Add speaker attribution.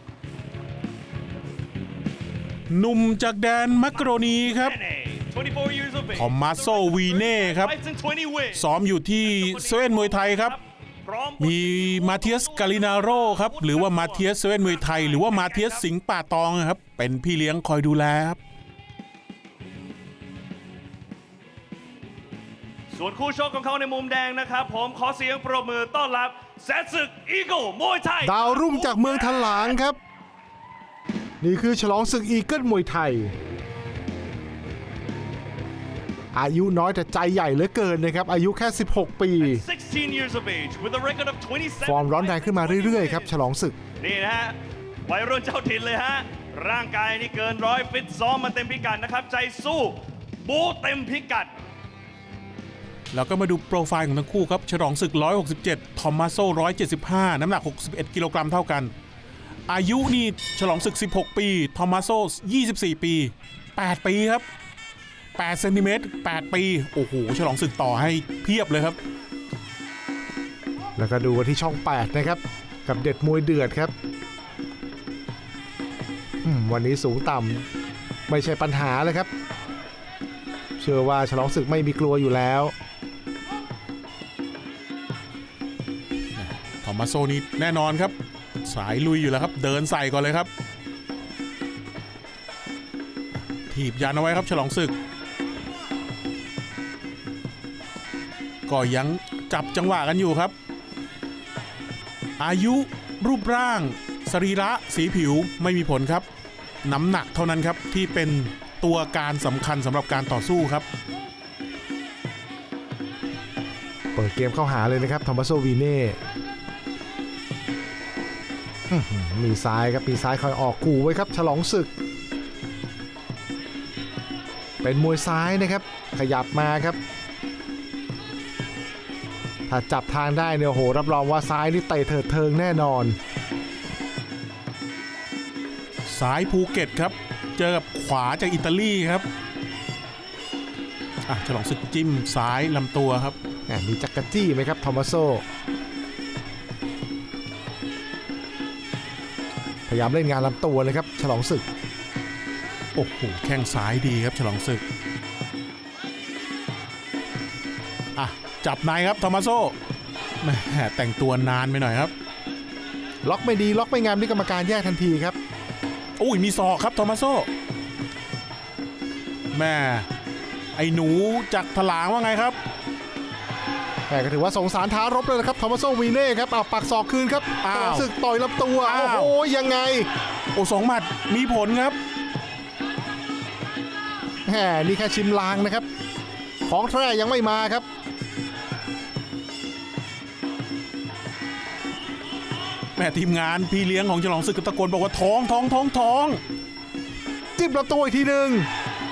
Speaker 1: หนุ่มจากแดนมักโรนีครับ
Speaker 2: 24 years of age
Speaker 1: ทอมมาโซวีเน่ครับ
Speaker 2: Fights in 20 wins
Speaker 1: ซ้อมอยู่ที่เซเว่นมวยไทยครับ
Speaker 2: พร้อม
Speaker 1: มีมาเทียสกาลินาโรครับ หรือว่ามาเทียสเซเว่นมวยไทย หรือว่ามาเทียสสิงห์ป่าตองครับ เป็นพี่เลี้ยงคอยดูแลครับ
Speaker 2: ส่วนคู่ชกของเขาในมุมแดงนะครับผมขอเสียงปรบมือต้อนรับแสนศึกอีโก้มวยไทย
Speaker 3: ดาวรุ่งจากเมืองทันหลางครับ นี่คือฉลองศึกอีเกิลมวยไทย อายุน้อยแต่ใจใหญ่เหลือเกินนะครับ อายุแค่ 16 ปี
Speaker 2: 16 years of age with a record of 27
Speaker 3: ฟอร์มร้อนแรงขึ้นมาเรื่อยๆครับ ฉลองศึก
Speaker 2: นี่นะฮะวัยรุ่นเจ้าถิ่นเลยฮะ ร่างกายนี่เกินร้อยฟิตซ้อมมาเต็มพิกัดนะครับ ใจสู้บูเต็มพิกัด
Speaker 1: แล้วก็มาดูโปรไฟล์ของทั้งคู่ครับ ฉลองศึก 167 ทอมมาโซ 175 น้ำหนัก 61 กิโลกรัมเท่ากัน อายุนี่ฉลองศึก 16 ปี ทอมมาโซ 24 ปี 8 ปีครับ 8 เซนติเมตร 8 ปี โอ้โห ฉลองศึกต่อให้เพียบเลยครับ
Speaker 3: แล้วก็ดูกันที่ช่อง 8 นะครับ กับเด็ดมวยเดือดครับ วันนี้สูงต่ำไม่ใช่ปัญหาเลยครับ เชื่อว่าฉลองศึกไม่มีกลัวอยู่แล้ว
Speaker 1: อมมาโซนี่แน่นอนครับ สายลุยอยู่แล้วครับ เดินใส่ก่อนเลยครับ ถีบยันเอาไว้ครับฉลองศึก ก็ยังจับจังหวะกันอยู่ครับ อายุรูปร่าง สรีระสีผิวไม่มีผลครับ น้ำหนักเท่านั้นครับที่เป็นตัวการสำคัญสำหรับการต่อสู้ครับ
Speaker 3: เปิดเกมเข้าหาเลยนะครับทอมัสโซวีเน่ มีซ้ายครับมีซ้ายคอยออกขู่ไว้ครับ ฉลองศึก เป็นมวยซ้ายนะครับ ขยับมาครับ ถ้าจับทางได้เนี่ยโอ้โหรับรองว่าซ้ายนี่เตะเถิดเทิงแน่นอน
Speaker 1: ซ้ายภูเก็ตครับ เจอกับขวาจากอิตาลีครับอะฉลองศึกจิ้มซ้ายลำตัวครับ
Speaker 3: แหม่มีจักรจี้ไหมครับทอมัสโซ ยายามเล่นงานลำตัวเลยครับ ฉลองศึก
Speaker 1: โอ้โห แข้งซ้ายดีครับ ฉลองศึก อะ จับในครับทอมาโซแหมแต่งตัวนานไปหน่อยครับ
Speaker 3: ล็อกไม่ดี ล็อกไม่งามนี่กรรมการแยกทันทีครับ
Speaker 1: อุ้ย มีศอกครับทอมาโซแม่ไอ้หนูจากถลางว่าไงครับ
Speaker 3: แต่ก็ถือว่าสงสารท้ารบเลยนะครับทอมัสโซวีเน่ครับเอาปักศอกคืนครับ
Speaker 1: อ้าว
Speaker 3: ฉลองศึกต่อยลำตัว
Speaker 1: อ้าว
Speaker 3: โอ้โห ยังไง
Speaker 1: โอ้สองหมัดมีผลครับ
Speaker 3: แหมนี่แค่ชิมลางนะครับ ของแท้ยังไม่มาครับ
Speaker 1: แม่ทีมงานพี่เลี้ยงของฉลองศึกก็ตะโกนบอกว่าท้องท้องท้องท้อง
Speaker 3: จิ้มลำตัวอีกทีหนึ่ง